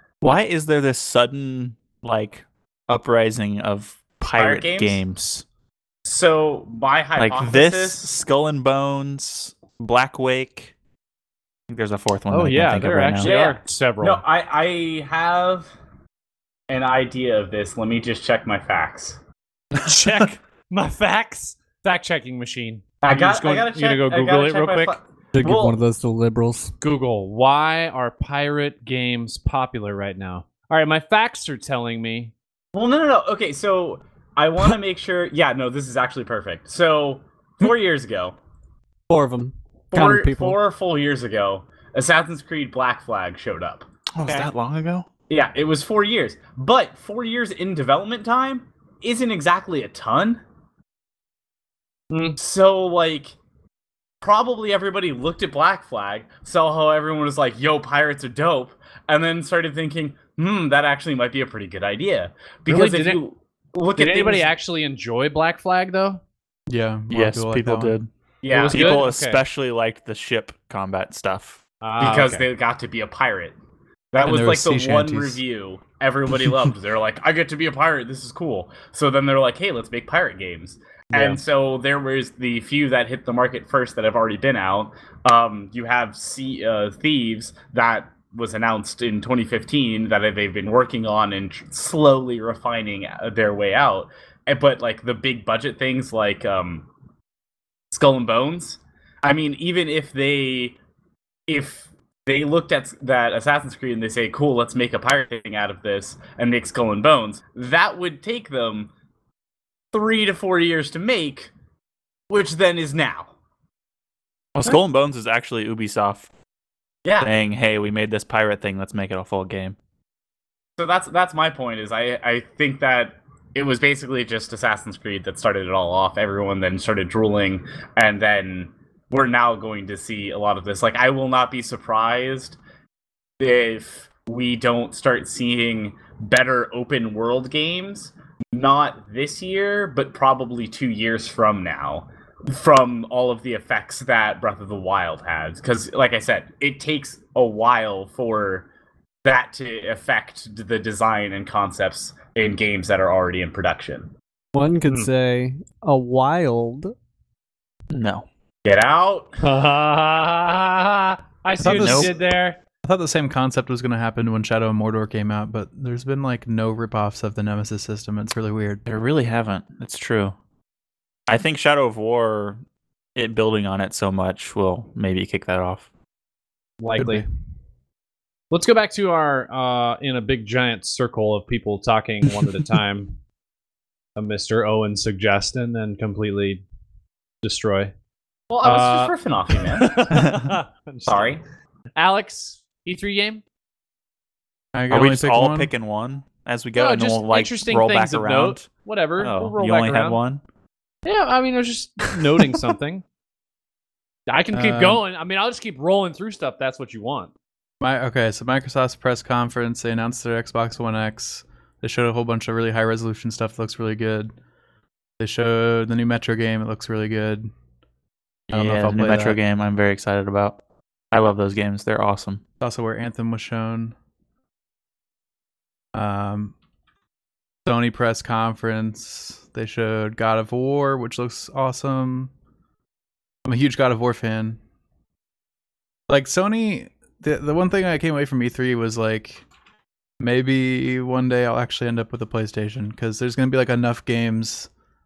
Why is there this sudden like uprising of pirate, Pirate games? games? So my Like hypothesis, this Skull and Bones, Black Wake. I think there's a fourth one. that Oh I can't yeah, think of there right now. actually Yeah. are several. No, I I have an idea of this. Let me just check my facts. Check my facts. Fact checking machine. I You're got. just going- I gotta check. you gonna go I Google gotta it check real my quick? fa- Should give Well- one of those to liberals. Google, why are pirate games popular right now? All right, my facts are telling me. well, no, no, no. Okay, so I want to make sure. Yeah, no, this is actually perfect. So four years ago, Four of them. four, Counting people. four full years ago, Assassin's Creed Black Flag showed up. Oh, was Okay. that long ago? Yeah, it was four years, but four years in development time isn't exactly a ton. Mm. So like, probably everybody looked at Black Flag, saw how everyone was like, "Yo, pirates are dope," and then started thinking, "Hmm, that actually might be a pretty good idea." Because Really? if Did it- you look Did at anybody things, actually enjoy Black Flag though? Yeah. a lot of yes, like people that one. did. yeah, was- It's People good? Okay. especially liked the ship combat stuff. Ah, because okay. they got to be a pirate. That And was there like was the sea one shanties. review everybody loved. They're like, I get to be a pirate. This is cool. So then they're like, hey, let's make pirate games. Yeah. And so there was the few that hit the market first that have already been out. Um, you have sea, uh, Thieves that was announced in 2015 that they've been working on and tr- slowly refining uh, their way out. And- But like the big budget things like um, Skull and Bones, I mean, even if they if they looked at s- that Assassin's Creed and they say, "Cool, let's make a pirate thing out of this and make Skull and Bones," that would take them three to four years to make, which then is now. Well, Skull and Bones is actually Ubisoft Yeah. saying, "Hey, we made this pirate thing. Let's make it a full game." So that's that's my point. Is I I think that it was basically just Assassin's Creed that started it all off. Everyone then started drooling, and then we're now going to see a lot of this. Like I will not be surprised if we don't start seeing better open world games not this year but probably 2 years from now from all of the effects that Breath of the Wild has cuz like I said it takes a while for that to affect d- the design and concepts in games that are already in production One could Hmm. say a wild. No. get out Ah, I see what Nope. you did there. I thought the same concept was going to happen when Shadow of Mordor came out, but there's been like no ripoffs of the Nemesis system. It's really weird. They really haven't. It's true. I think Shadow of War, it building on it so much, will maybe kick that off. Likely. be. Let's go back to our uh, in a big giant circle of people talking one at a time. A Mr. Owen suggest and then completely destroy. well I was just riffing off you man I'm Uh, sorry Alex, E3 game? I can Are we only just pick all one? picking one as we go, No, and then Oh, just we'll like interesting roll things back of around? note. Whatever. Oh, we'll roll you back only around. had one. Yeah, I mean, I was just noting something. I can keep Um, going. I mean, I'll just keep rolling through stuff. That's what you want. My, okay, so Microsoft's press conference, they announced their Xbox One X. They showed a whole bunch of really high resolution stuff that looks really good. They showed the new Metro game, it looks really good. I don't know if Yeah, I'll the new play Metro that. game. I'm very excited about. I love those games. They're awesome. It's also where Anthem was shown. Um, Sony press conference. They showed God of War, which looks awesome. I'm a huge God of War fan. Like Sony, the the one thing I came away from E3 was like, maybe one day I'll actually end up with a PlayStation because there's gonna be like enough games